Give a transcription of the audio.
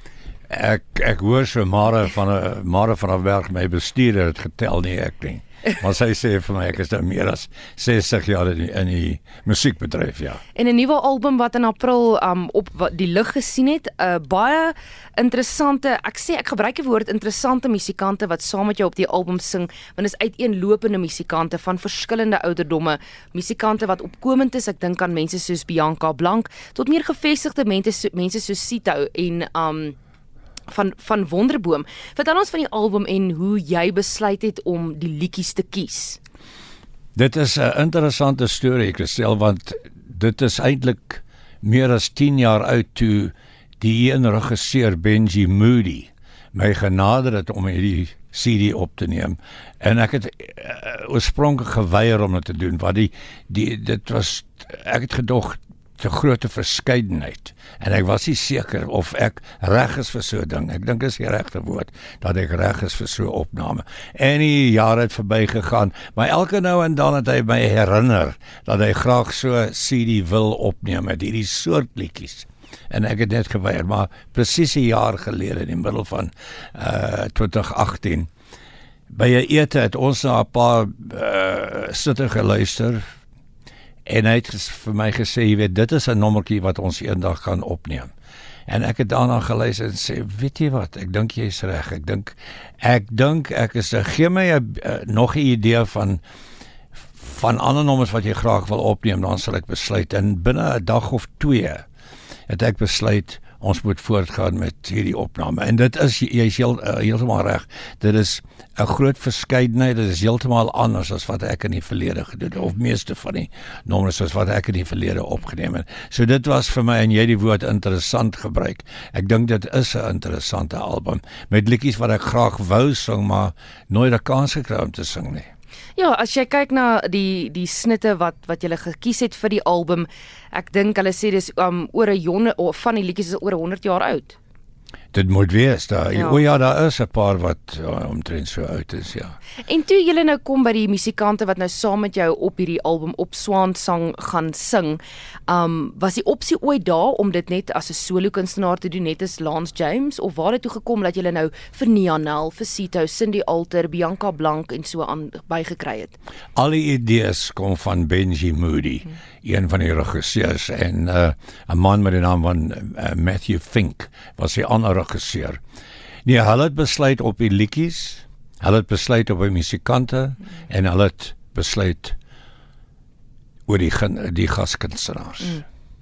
Ek ek hoor so Mare van 'n Mare van der Berg my bestuurder het getel nie ek nie. Maar sy sê vir my ek is nou meer as 60 jaar in die, in die musiekbedryf, ja. En 'n nuwe album wat in April um op die lig gesien het, 'n uh, baie interessante, ek sê ek gebruik die woord interessante musikante wat saam met jou op die album sing, want dit is uiteenlopende musikante van verskillende ouderdomme, musikante wat opkomend is, ek dink aan mense soos Bianca Blank tot meer gevestigde mense mense soos Sito en um van van Wonderboom. Vertel ons van die album en hoe jy besluit het om die liedjies te kies. Dit is 'n interessante storie, Christel, want dit is eintlik meer as 10 jaar oud toe die een regisseur Benji Moody my genader het om hierdie CD op te neem en ek het uh, oorspronklik geweier om dit te doen want die die dit was ek het gedog te groote verskeidenheid en ek was nie seker of ek reg is vir so 'n ding. Ek dink dis die regte woord dat ek reg is vir so 'n opname. En die jare het verbygegaan, maar elke nou en dan het hy my herinner dat hy graag so CD wil opneem met hierdie soort liedjies. En ek het net geweier, maar presies 'n jaar gelede in die middel van uh 2018 by 'n ete het ons na 'n paar uh sitte geluister en hy het vir my gesê jy weet dit is 'n nommertjie wat ons eendag gaan opneem. En ek het daarna geluister en sê weet jy wat ek dink jy's reg. Ek dink ek dink ek is gee my 'n uh, nog 'n idee van van ander nommers wat jy graag wil opneem dan sal ek besluit en binne 'n dag of 2 het ek besluit ons moet voortgaan met hierdie opname. En dit is jy's heel, uh, heeltemal reg. Dit is 'n groot verskeidenheid dit is heeltemal anders as wat ek in die verlede gedoen het of meeste van die nommers as wat ek in die verlede opgeneem het. So dit was vir my en jy die woord interessant gebruik. Ek dink dit is 'n interessante album. Met liedjies wat ek graag wou sing maar nooit 'n kans gekry om te sing nie Ja, as jy kyk na die die snitte wat wat jy gekies het vir die album, ek dink hulle sê dis um oor 'n jonge of van die liedjies is oor 100 jaar oud. Dit moet wees daar. Ja. O ja, daar is 'n paar wat ja, omtrent so oud is, ja. En toe jy nou kom by die musikante wat nou saam met jou op hierdie album op Swan Sang gaan sing, um was die opsie ooit daar om dit net as 'n solo kunstenaar te doen net as Lance James of waar het toe gekom dat jy nou vir Nianel, vir Sito, Cindy Alter, Bianca Blank en so aan bygekry het? Al die idees kom van Benji Moody, hmm. Een van die regisseurs en uh, 'n man met die naam van uh, Matthew Fink was die ander regisseur. Nee, hulle het besluit op die liedjies. Hulle het besluit op die musikante en hulle het besluit oor die die gaskunstenaars. Mm.